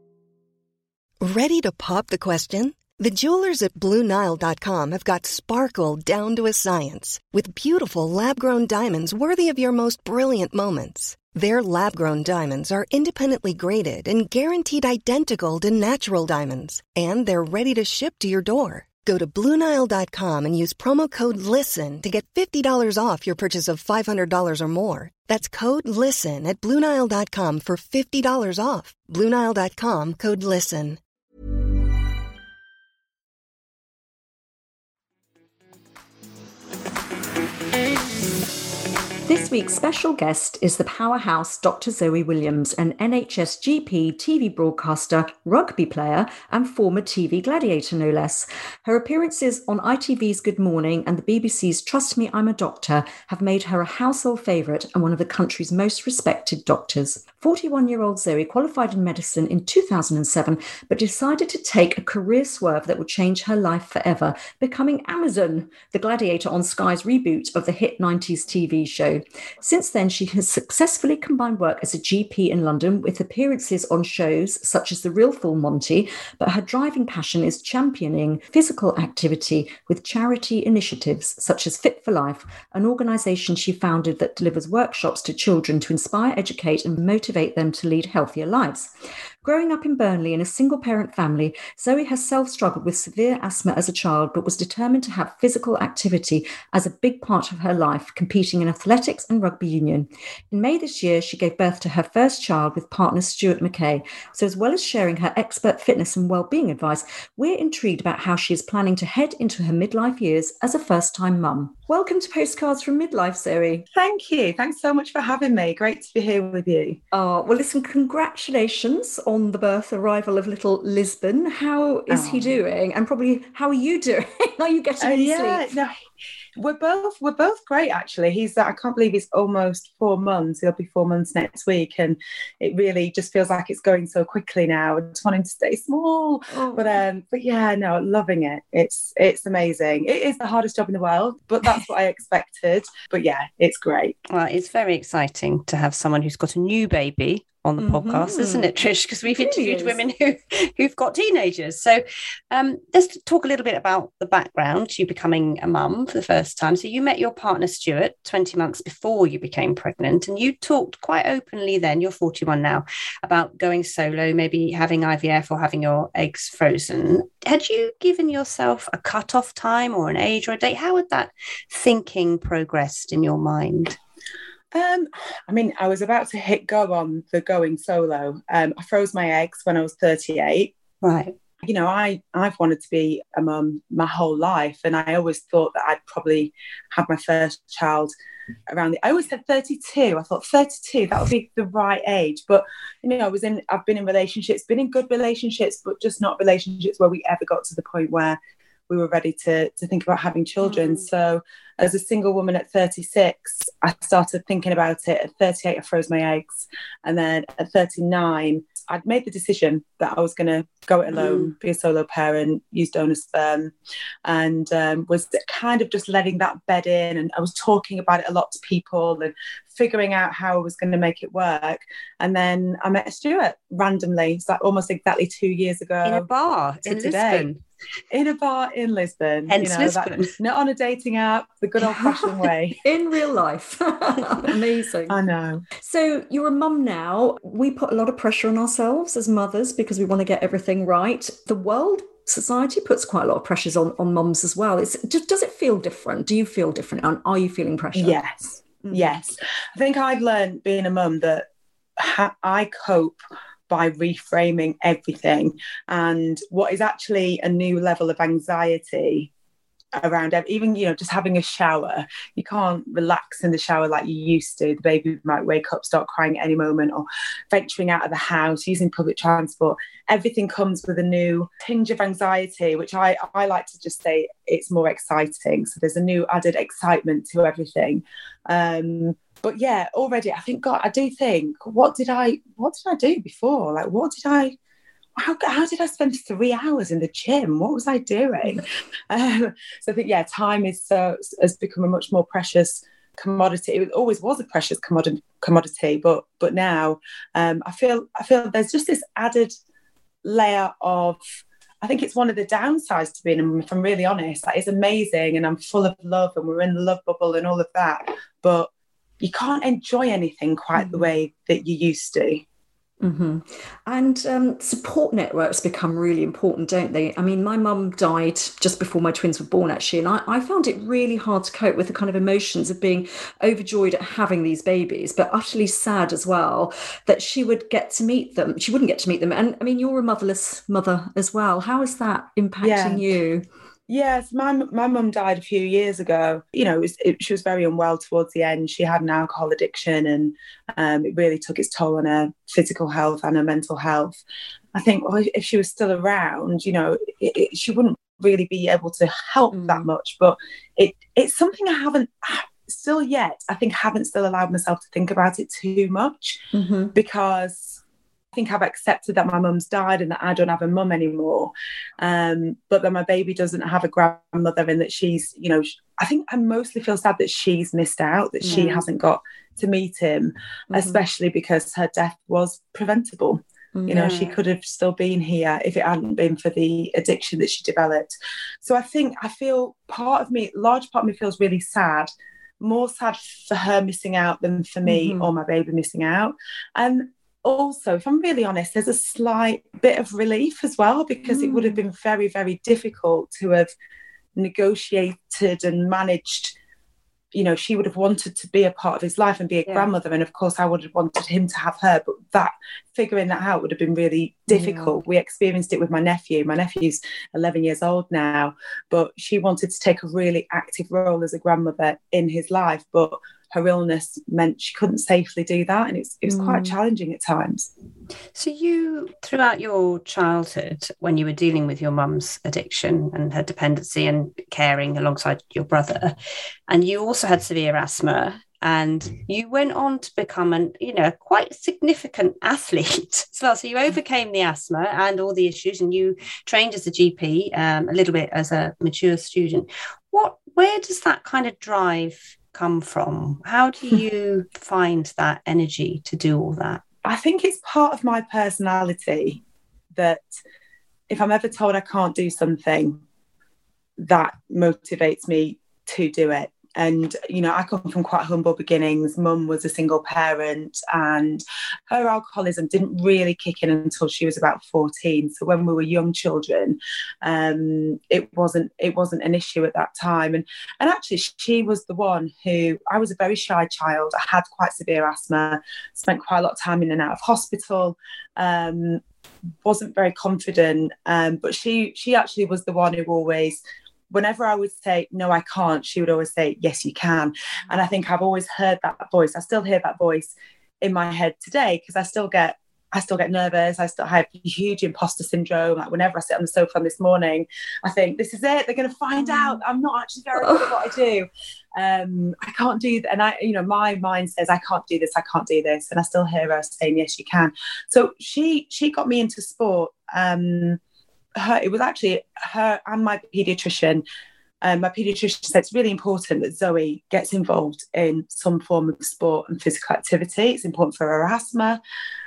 Ready to pop the question? The jewelers at BlueNile.com have got sparkle down to a science with beautiful lab grown diamonds worthy of your most brilliant moments. Their lab grown diamonds are independently graded and guaranteed identical to natural diamonds, and they're ready to ship to your door. Go to BlueNile.com and use promo code LISTEN to get $50 off your purchase of $500 or more. That's code LISTEN at BlueNile.com for $50 off. BlueNile.com code LISTEN. This week's special guest is the powerhouse Dr. Zoe Williams, an NHS GP, TV broadcaster, rugby player, and former TV gladiator, no less. Her appearances on ITV's Good Morning and the BBC's Trust Me, I'm a Doctor have made her a household favourite and one of the country's most respected doctors. 41 year old Zoe qualified in medicine in 2007, but decided to take a career swerve that would change her life forever, becoming Amazon, the gladiator on Sky's reboot of the hit 90s TV show. Since then, she has successfully combined work as a GP in London with appearances on shows such as The Real Full Monty, but her driving passion is championing physical activity with charity initiatives such as Fit for Life, an organisation she founded that delivers workshops to children to inspire, educate, and motivate them to lead healthier lives. Growing up in Burnley in a single parent family, Zoe herself struggled with severe asthma as a child, but was determined to have physical activity as a big part of her life, competing in athletics and rugby union. In May this year, she gave birth to her first child with partner Stuart McKay. So, as well as sharing her expert fitness and well-being advice, we're intrigued about how she is planning to head into her midlife years as a first-time mum. Welcome to Postcards from Midlife, Zoe. Thank you. Thanks so much for having me. Great to be here with you. Oh, well, listen, congratulations on the birth arrival of little Lisbon. How is oh. he doing? And probably how are you doing? are you getting uh, any yeah, sleep? No, we're both we're both great actually. He's I can't believe he's almost four months. He'll be four months next week, and it really just feels like it's going so quickly now. I just want him to stay small, oh. but um, but yeah, no, loving it. It's it's amazing. It is the hardest job in the world, but that's what I expected. But yeah, it's great. Well, it's very exciting to have someone who's got a new baby on the mm-hmm. podcast, isn't it, Trish? Because we've interviewed women who who've got teenagers. So um, let's talk a little bit about the background. To you becoming a mum for the first time. So you met your partner Stuart 20 months before you became pregnant, and you talked quite openly then. You're 41 now about going solo, maybe having IVF or having your eggs frozen. Had you given yourself a cut-off time or an age or a date? How had that thinking progressed in your mind? Um, I mean, I was about to hit go on the going solo. Um, I froze my eggs when I was 38. Right. You know, I I've wanted to be a mum my whole life, and I always thought that I'd probably have my first child around the. I always said 32. I thought 32 that would be the right age, but you know, I was in. I've been in relationships, been in good relationships, but just not relationships where we ever got to the point where we were ready to to think about having children. Mm. So as a single woman at 36, I started thinking about it. At 38, I froze my eggs. And then at 39, I'd made the decision that I was going to go it alone, mm. be a solo parent, use donor sperm, and um, was kind of just letting that bed in. And I was talking about it a lot to people and figuring out how I was going to make it work. And then I met Stuart randomly. It's like almost exactly two years ago. In a bar in today. Lisbon in a bar in Lisbon. Hence you know, Lisbon. That, not on a dating app, the good old fashioned way. in real life. Amazing. I know. So you're a mum now. We put a lot of pressure on ourselves as mothers because we want to get everything right. The world society puts quite a lot of pressures on on mums as well. It's just does it feel different? Do you feel different? And are you feeling pressure? Yes. Mm. Yes. I think I've learned being a mum that ha- I cope by reframing everything. And what is actually a new level of anxiety around even you know just having a shower. You can't relax in the shower like you used to. The baby might wake up start crying at any moment or venturing out of the house using public transport. Everything comes with a new tinge of anxiety which i i like to just say it's more exciting. So there's a new added excitement to everything. Um but yeah, already I think God, I do think, what did I what did I do before? Like what did I how, how did I spend three hours in the gym? What was I doing? um, so I think yeah, time is so has become a much more precious commodity. It always was a precious commodity, commodity, but but now um, I feel I feel there's just this added layer of I think it's one of the downsides to being if I'm really honest. That is amazing and I'm full of love and we're in the love bubble and all of that. But you can't enjoy anything quite the way that you used to. Mm-hmm. And um, support networks become really important, don't they? I mean, my mum died just before my twins were born, actually, and I, I, found it really hard to cope with the kind of emotions of being overjoyed at having these babies, but utterly sad as well that she would get to meet them. She wouldn't get to meet them. And I mean, you're a motherless mother as well. How is that impacting yeah. you? Yes, my my mum died a few years ago. You know, it was, it, she was very unwell towards the end. She had an alcohol addiction, and um, it really took its toll on her physical health and her mental health. I think well, if she was still around, you know, it, it, she wouldn't really be able to help mm. that much. But it it's something I haven't still yet, I think, haven't still allowed myself to think about it too much Mm-hmm. because I think I've accepted that my mum's died and that I don't have a mum anymore. Um, but that my baby doesn't have a grandmother and that she's, you know, I think I mostly feel sad that she's missed out, that she Mm. hasn't got to meet him, Mm-hmm. especially because her death was preventable. You know, she could have still been here if it hadn't been for the addiction that she developed. So I think I feel part of me, large part of me feels really sad, more sad for her missing out than for me Mhm. or my baby missing out. And also, if I'm really honest, there's a slight bit of relief as well because it would have mm. been very, very difficult to have negotiated and managed you know she would have wanted to be a part of his life and be a Yeah. grandmother and of course i would have wanted him to have her but that figuring that out would have been really difficult. Mm. We experienced it with my nephew. My nephew's 11 years old now but she wanted to take a really active role as a grandmother in his life but her illness meant she couldn't safely do that and it's, it was quite Mm. challenging at times So you, throughout your childhood, when you were dealing with your mum's addiction and her dependency and caring alongside your brother, and you also had severe asthma, and you went on to become an, you know, quite significant athlete as well. So you overcame the asthma and all the issues, and you trained as a GP um, a little bit as a mature student. What, where does that kind of drive come from? How do you find that energy to do all that? I think it's part of my personality that if I'm ever told I can't do something, that motivates me to do it. And, you know, I come from quite humble beginnings. Mum was a single parent, and her alcoholism didn't really kick in until she was about 14. So when we were young children, um, it wasn't it wasn't an issue at that time. And and actually, she was the one who I was a very shy child. I had quite severe asthma, spent quite a lot of time in and out of hospital. Um, wasn't very confident, um, but she she actually was the one who always whenever I would say, no, I can't, she would always say, yes, you can. And I think I've always heard that voice. I still hear that voice in my head today because I still get I still get nervous. I still have huge imposter syndrome. Like whenever I sit on the sofa this morning, I think this is it. They're going to find out I'm not actually very good at what I do. Um, I can't do that. And I, you know, my mind says I can't do this. I can't do this. And I still hear her saying, yes, you can. So she she got me into sport. Um, her it was actually her and my pediatrician um, my pediatrician said it's really important that Zoe gets involved in some form of sport and physical activity. It's important for her asthma,